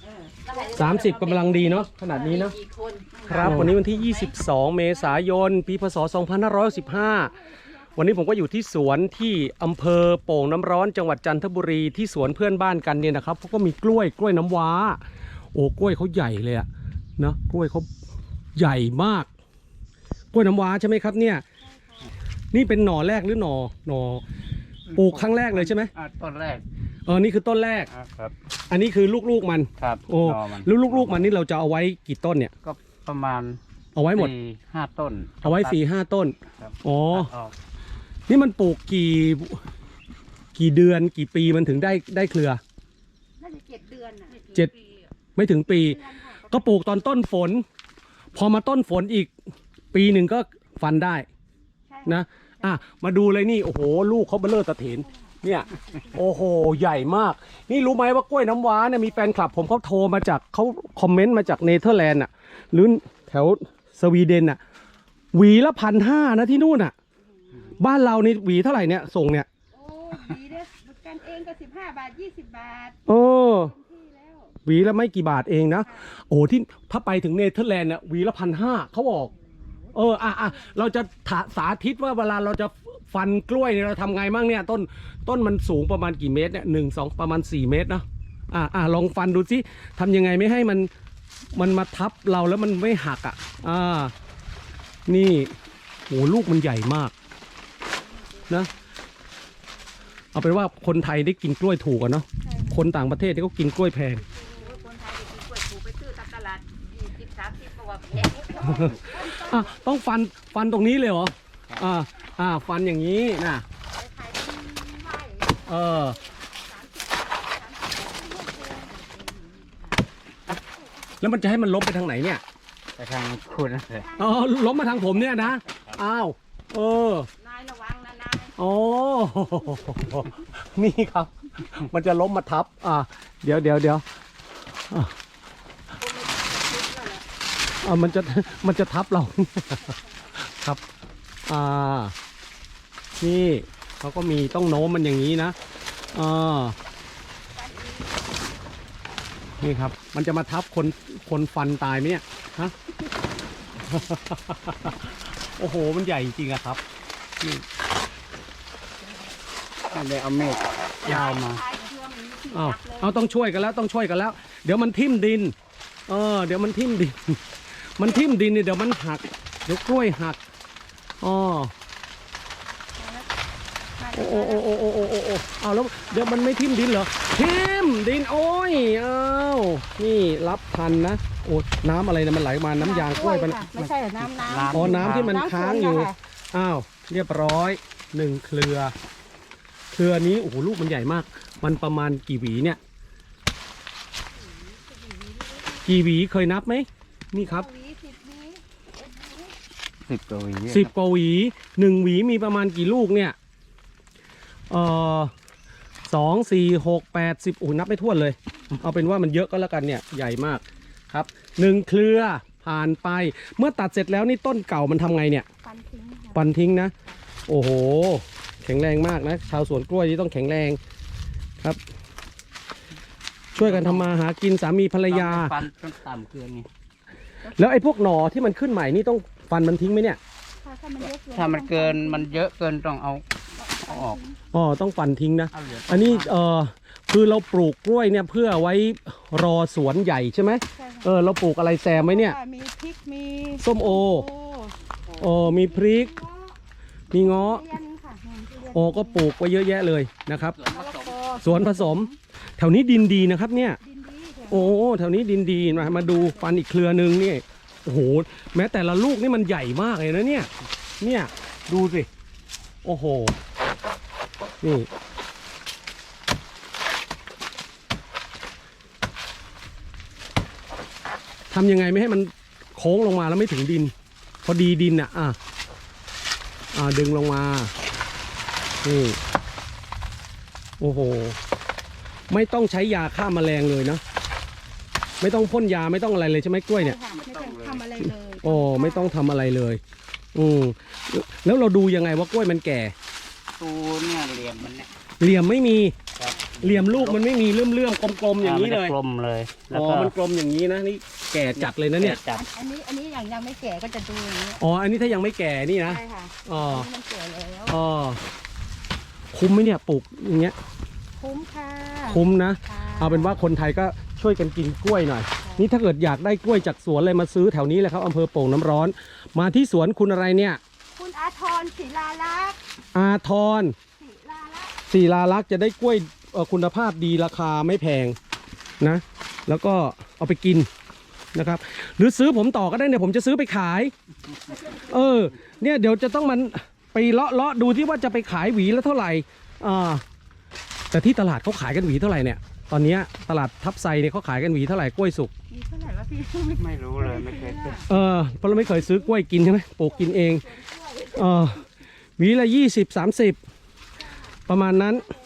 แล้วให้สามสิบกำลังดีเนาะขนาดนี้เนาะกี่คนครับวันนี้วันที่ 22 เมษายน ปีพศ 2515 วันนี้ผมก็อยู่ที่สวนที่อำเภอโป่งน้ำร้อนจังหวัดจันทบุรีที่สวนเพื่อนบ้านกันเนี่ยนะครับเขาก็มีกล้วยกล้วยน้ำว้า โอ้กล้วยเขาใหญ่เลยอะ เนาะกล้วยเขาใหญ่มาก กล้วยน้ำว้าใช่ไหมครับเนี่ย นี่เป็นหน่อแรกหรือหน่อหน่อปลูกครั้งแรกเลยใช่ไหมอ่าต้นแรกเออนี่คือต้นแรก อ่าครับ อันนี้คือลูกๆมัน ครับโอ้หน่อมันแล้วลูกๆมันนี่เราจะเอาไว้กี่ต้นเนี่ย ก็ประมาณเอาไว้หมด สี่ห้าต้นเอาไว้สี่ห้าต้น ครับอ๋อ ตัดออกนี่มันปลูกกี่กี่เดือนกี่ปีมันถึงได้ได้เครือ น่าจะเจ็ดเดือนน่ะเจ็ด ไม่ถึงปี เดือนค่ะ ก็ปลูกตอนต้นฝน พอมาต้นฝนอีก ปีหนึ่งก็ฟันได้ใช่นะอะมาดูเลยนี่โอ้โห ลูกเขาเบลเลอร์ตะเถนเนี่ย โอ้โห ใหญ่มาก นี่รู้ไหมว่ากล้วยน้ำว้าเนี่ยมีแฟนคลับผมเขาโทรมาจากเขาคอมเมนต์มาจากเนเธอร์แลนด์อะ หรือแถวสวีเดนอะ หวีละพันห้านะที่นู่นอะ บ้านเรานี่หวีเท่าไหร่เนี่ยส่งเนี่ย โอ้ดีเด้อกันเองก็สิบห้าบาทยี่สิบบาทเออเต็มที่แล้ว หวีละไม่กี่บาทเองนะ โอ้ที่ถ้าไปถึงเนเธอร์แลนด์น่ะหวีละพันห้าเขาบอก เอออะอะเราจะาสาธิตว่าเวลาเราจะฟันกล้วยเนี่ยเราทำไงบ้างเนี่ยต้นต้นมันสูงประมาณกี่เมตรเนี่ยหนึ่งสองประมาณสี่เมตรนะอะอะลองฟันดูสิทำยังไงไม่ให้มันมันมาทับเราแล้วมันไม่หักอะอ่านี่โหลูกมันใหญ่มากนะเอาเป็นว่าคนไทยได้กินกล้วยถูกอะเนาะใช่ค่ะคนต่างประเทศที่เขากินกล้วยแพง อะต้องฟันฟันตรงนี้เลยเหรออ่าอ่าฟันอย่างนี้นะขายเป็นไม้เออแล้วมันจะให้มันล้มไปทางไหนเนี่ยไปทางคุณนั่นเลยอ๋อล้มมาทางผมเนี่ยนะอ้าวเออนายระวังนะนายโอ้นี่ครับ มันจะล้มมาทับ อ่า เดี๋ยวเดี๋ยวเดี๋ยว อะอ่ามันจะมันจะทับเรา ครับ อ่า นี่เขาก็มีต้องโน้มมันอย่างนี้นะอ่านี่ครับ มันจะมาทับคนคนฟันตายไหมเนี่ยฮะโอ้โห มันใหญ่จริงอะครับนี่ไม่ได้เอาเมฆยาวมาเครื่องมีที่อ้าวตักเลยเอาต้องช่วยกันแล้วต้องช่วยกันแล้ว เดี๋ยวมันทิ่มดิน เออ เดี๋ยวมันทิ่มดิน มันทิ่มดินเนี่ยเดี๋ยวมันหัก เดี๋ยวกล้วยหักอ๋อโอ้โอ้โอ้โอ้โอ้โอ้โอ้เอาแล้วเดี๋ยวมันไม่ทิ่มดินเหรอทิ่มดินโอ้ยอ้าวนี่รับทันนะโอ้น้ำอะไรนะมันไหลมาน้ำยางกล้วยมันค่ะไม่ใช่อน้ำน้ำ อ๋อน้ำที่มันค้างอยู่อ้าวเรียบร้อยหนึ่งเครือ เครือนี้โอ้โหลูกมันใหญ่มาก มันประมาณกี่หวีเนี่ย กี่หวีเคยนับไหมนี่ครับ สิบหวีสิบกว่าหวีสิบกว่าหวีหนึ่งหวีมีประมาณกี่ลูกเนี่ยเออสองสี่หกแปดสิบโอ้โหนับไม่ถ้วนเลย เอาเป็นว่ามันเยอะก็แล้วกันเนี่ยใหญ่มากครับหนึ่งเครือผ่านไป เมื่อตัดเสร็จแล้วนี่ต้นเก่ามันทำไงเนี่ย ฟันทิ้งค่ะปันทิ้งนะ โอ้โห แข็งแรงมากนะ ชาวสวนกล้วยนี่ต้องแข็งแรงครับ ช่วยกันทำมาหากินสามีภรรยาฟันต้นต่ำเกลือนี่แล้วไอ้พวกหน่อที่มันขึ้นใหม่นี่ต้อง ฟันมันทิ้งไหมเนี่ยถ้าถ้ามันเยอะเกินถ้ามันเกินมันเยอะเกินต้องเอาเอาออกอ๋อ ต้องฟันทิ้งนะ เอาเหลืออันนี้เออคือเราปลูกกล้วยเนี่ยเพื่อไว้รอสวนใหญ่ใช่ไหมใช่ค่ะเออเราปลูกอะไรแซมไหมเนี่ย มีพริก มีส้มโอ โอ้มีพริก มีเงาะทุเรียนค่ะทุเรียนโอ้ก็ปลูกไว้เยอะแยะเลยนะครับ ส่วนผสมสวนผสม แถวนี้ดินดีนะครับเนี่ย ดินดีค่ะโอ้ แถวนี้ดินดีมามาดูฟันอีกเครือหนึ่งนี่ โอ้โหแม้แต่ละลูกนี่มันใหญ่มากเลยนะเนี่ย เนี่ยดูสิ โอ้โห นี่ ทำยังไงไม่ให้มันโค้งลงมาแล้วไม่ถึงดิน พอดีดินอะ อะอ่าดึงลงมา นี่ โอ้โห ไม่ต้องใช้ยาฆ่าแมลงเลยนะ ไม่ต้องพ่นยาไม่ต้องอะไรเลยใช่ไหมกล้วยเนี่ย ไม่ ทำอะไรเลยโอ้ไม่ต้องทำอะไรเลย อืมแล้วเราดูยังไงว่ากล้วยมันแก่ตูเนี่ยเหลี่ยมมันเนี่ยเหลี่ยมไม่มีครับเหลี่ยมลูกมันไม่มีเลื่อมเลื่อมๆกลมๆอย่างนี้เลยมัจะกลมเลยแล้วอ๋อก็มันกลมอย่างนี้นะนี่แก่จัดเลยนะเนี่ยจับอันนี้อันนี้อย่างยังไม่แก่ก็จะดูอย่างนี้อ๋ออันนี้ถ้ายังไม่แก่นี่นะใช่ค่ะอ๋ออันนี้มันแก่แล้วอ๋อคุ้มไหมเนี่ยปลูกอย่างเงี้ยคุ้มค่ะคุ้มนะค่ะเอาเป็นว่าคนไทยก็ช่วยกันกินกล้วยหน่อย นี่ถ้าเกิดอยากได้กล้วยจากสวนเลยมาซื้อแถวนี้เลยครับอำเภอโป่งน้ำร้อน มาที่สวนคุณอะไรเนี่ย คุณอาทรศิลาลักษณ์อาทรศิลาลักษณ์ศิลาลักษณ์จะได้กล้วยเอ่อคุณภาพดีราคาไม่แพงนะ แล้วก็เอาไปกินนะครับ หรือซื้อผมต่อก็ได้เนี่ยผมจะซื้อไปขาย เออ เนี่ยเดี๋ยวจะต้องมันไปเลาะเลาะดูที่ว่าจะไปขายหวีแล้วเท่าไหร่อ่าแต่ที่ตลาดเขาขายกันหวีเท่าไหร่เนี่ย ตอนเนี้ยตลาดทับไซเนี่ยเขาขายกันหวีเท่าไหร่กล้วยสุก มีเท่าไหร่วะพี่ไม่รู้เลยไม่เคยเป็นเออเพราะเราไม่เคยซื้อกล้วยกินใช่ไหมปลูกกินเองเออหวีละยี่สิบสามสิบประมาณนั้น